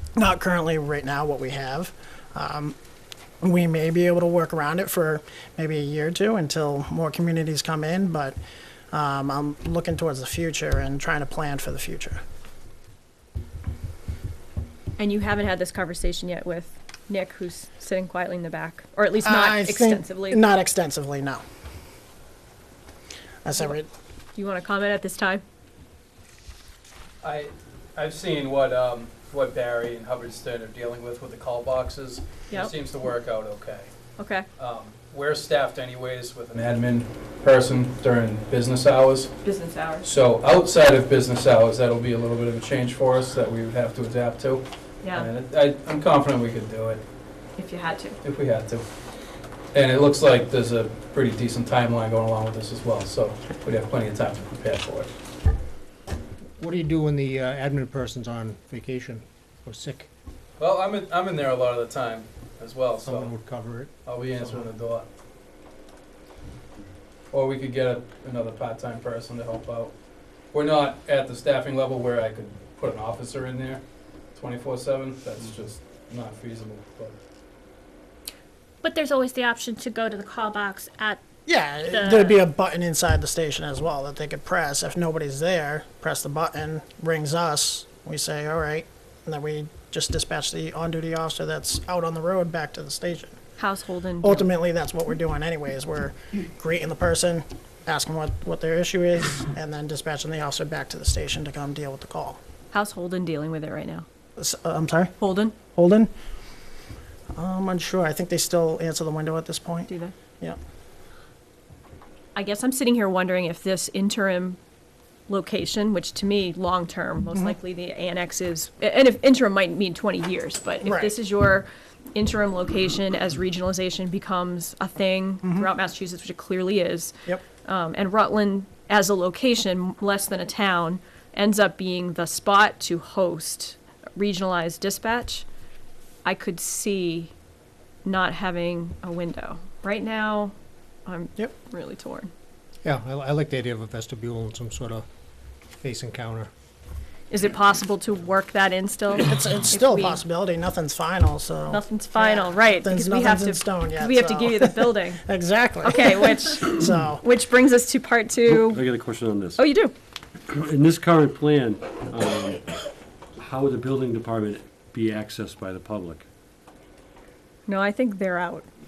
not currently right now what we have. Um, we may be able to work around it for maybe a year or two until more communities come in, but um, I'm looking towards the future and trying to plan for the future. And you haven't had this conversation yet with Nick, who's sitting quietly in the back, or at least Uh, I not think- extensively. Do Not extensively, no. That's every, you want to comment at this time? I, I've seen what, um, what Barry and Hubbard Stern are dealing with with the call boxes. Yep. It seems to work out okay. Okay, Um, we're staffed anyways with an admin person during business hours. business hours. So outside of business hours, that'll be a little bit of a change for us that we would have to adapt to. Yeah, And I, I'm confident we could do it if you had to. if we had to. And it looks like there's a pretty decent timeline going along with this as well, so we'd have plenty of time to prepare for it. What do you do when the uh, admin person's on vacation or sick? Well, I'm in, I'm in there a lot of the time as well, Oh, so. Someone would cover it. I'll be answering the door. Or we could get a, another part-time person to help out. We're not at the staffing level where I could put an officer in there twenty-four seven, that's just not feasible, but. But there's always the option to go to the call box at, yeah, The- there'd be a button inside the station as well that they could press. If nobody's there, press the button, rings us, we say, all right, and then we just dispatch the on-duty officer that's out on the road back to the station. Household and. ultimately that's what we're doing anyways we're greeting the person asking what, what their issue is and then dispatching the officer back to the station to come deal with the call Household and dealing with it right now. S- uh, i'm sorry Holden, holden i'm unsure i think they still answer the window at this point do they? yeah I guess I'm sitting here wondering if this interim location, which to me, long-term, Mm-hmm. most likely the annex is, and if interim might mean 20 years, but if Right. this is your interim location as regionalization becomes a thing Mm-hmm. throughout Massachusetts, which it clearly is, yep um, and Rutland as a location, less than a town, ends up being the spot to host regionalized dispatch, I could see not having a window. Right now, I'm Yep. really torn. Yeah, I, I like the idea of a vestibule and some sort of face encounter. Is it possible to work that in still? it's, it's still we- a possibility nothing's final so Nothing's final, right? Nothing's- Because we have nothing's in to, stone yet, we have to so. give you the building. exactly Okay, which, so which brings us to part I two. got a question on this. Oh, you do? In this current plan, um, how would the building department be accessed by the public? No, I think they're out.